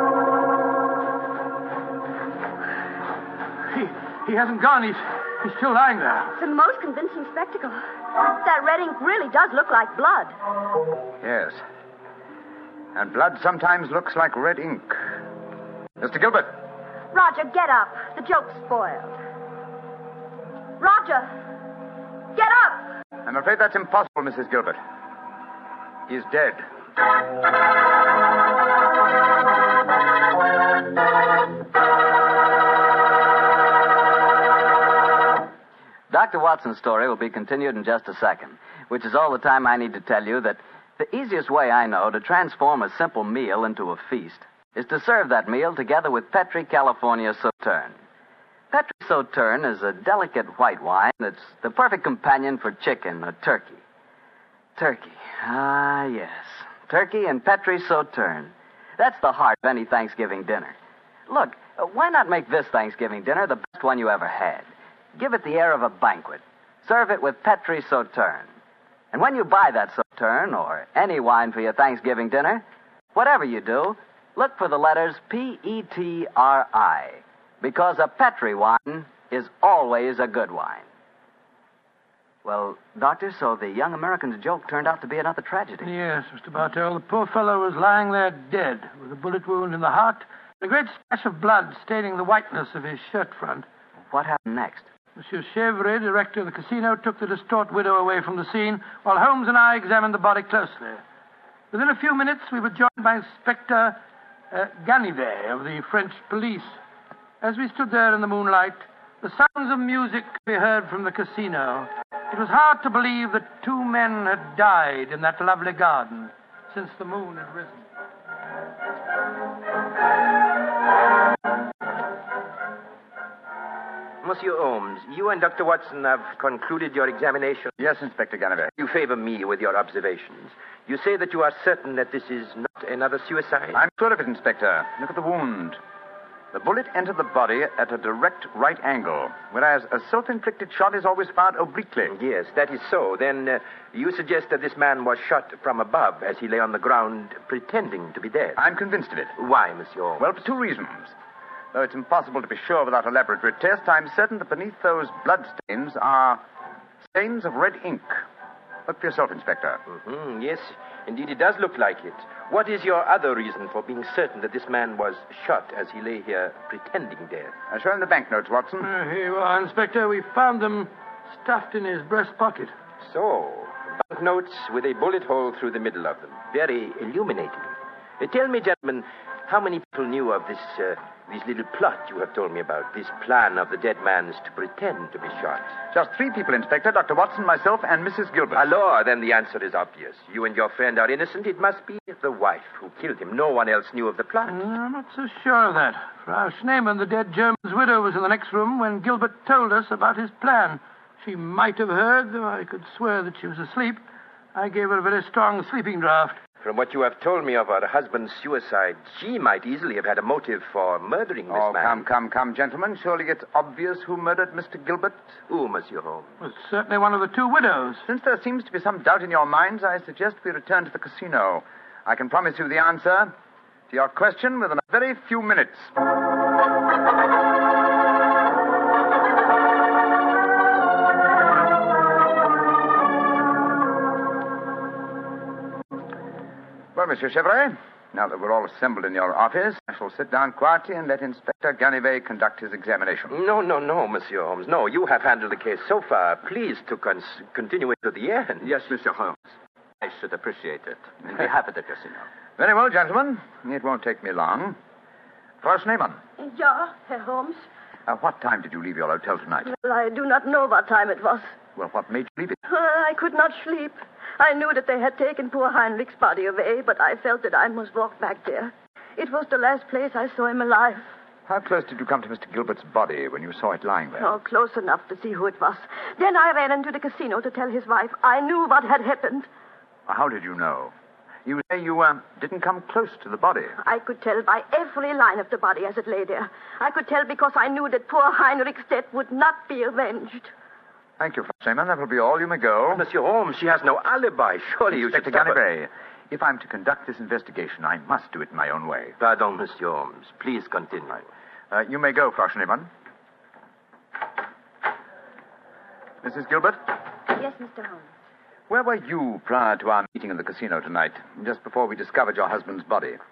He, he hasn't gone. He's, He's still lying there. It's a most convincing spectacle. That red ink really does look like blood. Yes. And blood sometimes looks like red ink. Mr. Gilbert, Roger, get up. The joke's spoiled. Roger, get up. I'm afraid that's impossible, Mrs. Gilbert. He's dead. Dr. Watson's story will be continued in just a second, which is all the time I need to tell you that the easiest way I know to transform a simple meal into a feast is to serve that meal together with Petri California Sauterne. Petri Sauterne is a delicate white wine that's the perfect companion for chicken or turkey. Turkey. Ah, yes. Turkey and Petri Sauterne. That's the heart of any Thanksgiving dinner. Look, uh, why not make this Thanksgiving dinner the best one you ever had? Give it the air of a banquet. Serve it with Petri Sauterne. And when you buy that Sauterne or any wine for your Thanksgiving dinner, whatever you do, look for the letters P E T R I, because a Petri wine is always a good wine. Well, Doctor, so the young American's joke turned out to be another tragedy. Yes, Mr. Bartell. The poor fellow was lying there dead with a bullet wound in the heart and a great splash of blood staining the whiteness of his shirt front. What happened next? Monsieur Chevre, director of the casino, took the distraught widow away from the scene while Holmes and I examined the body closely. Within a few minutes, we were joined by Inspector uh, Ganivet of the French police. As we stood there in the moonlight, the sounds of music could be heard from the casino. It was hard to believe that two men had died in that lovely garden since the moon had risen. Monsieur Holmes, you and Dr. Watson have concluded your examination. Yes, Inspector Ganivet. You favor me with your observations. You say that you are certain that this is not another suicide. I'm sure of it, Inspector. Look at the wound. The bullet entered the body at a direct right angle, whereas a self inflicted shot is always fired obliquely. Yes, that is so. Then uh, you suggest that this man was shot from above as he lay on the ground pretending to be dead. I'm convinced of it. Why, Monsieur Holmes? Well, for two reasons. Though it's impossible to be sure without a laboratory test, I'm certain that beneath those blood stains are stains of red ink. Look for yourself, Inspector. Mhm, yes, indeed, it does look like it. What is your other reason for being certain that this man was shot as he lay here pretending dead? I Uh, show him the banknotes, Watson. Uh, here you are, Inspector. We found them stuffed in his breast pocket. So, banknotes with a bullet hole through the middle of them. Very illuminating. Uh, tell me, gentlemen, how many people knew of this, uh, this little plot you have told me about? This plan of the dead man's to pretend to be shot? Just three people, Inspector Dr. Watson, myself, and Mrs. Gilbert. Alors, then the answer is obvious. You and your friend are innocent. It must be the wife who killed him. No one else knew of the plot. Mm, I'm not so sure of that. Frau Schneemann, the dead German's widow, was in the next room when Gilbert told us about his plan. She might have heard, though I could swear that she was asleep. I gave her a very strong sleeping draught. From what you have told me of her husband's suicide, she might easily have had a motive for murdering this Oh, man. come, come, come, gentlemen. Surely it's obvious who murdered Mr. Gilbert. Who, Monsieur Holmes? It was certainly one of the two widows. Since there seems to be some doubt in your minds, I suggest we return to the casino. I can promise you the answer to your question within a very few minutes. Well, Monsieur Chevrolet, now that we're all assembled in your office, I shall sit down quietly and let Inspector Ganivet conduct his examination. No, no, no, Monsieur Holmes. No, you have handled the case so far. Please to cons- continue it to the end. Yes, Monsieur Holmes. I should appreciate it. And we have it at the casino. Very well, gentlemen. It won't take me long. Frau Schneemann, Ja, Herr Holmes. uh, what time did you leave your hotel tonight? Well, I do not know what time it was. Well, what made you leave it? Well, I could not sleep. I knew that they had taken poor Heinrich's body away, but I felt that I must walk back there. It was the last place I saw him alive. How close did you come to Mr. Gilbert's body when you saw it lying there? Oh, close enough to see who it was. Then I ran into the casino to tell his wife I knew what had happened. How did you know? You say you uh, didn't come close to the body. I could tell by every line of the body as it lay there. I could tell because I knew that poor Heinrich's death would not be avenged. Thank you, Frau Schneemann. That will be all. You may go. Monsieur Holmes, she has no alibi. Surely you should. Inspector stop her. Ganivet, if I'm to conduct this investigation, I must do it my own way. Pardon, Monsieur Holmes. Please continue. Uh, you may go, Frau Schneemann. Mrs. Gilbert, Yes, Mr. Holmes. where were you prior to our meeting in the casino tonight, just before we discovered your husband's body?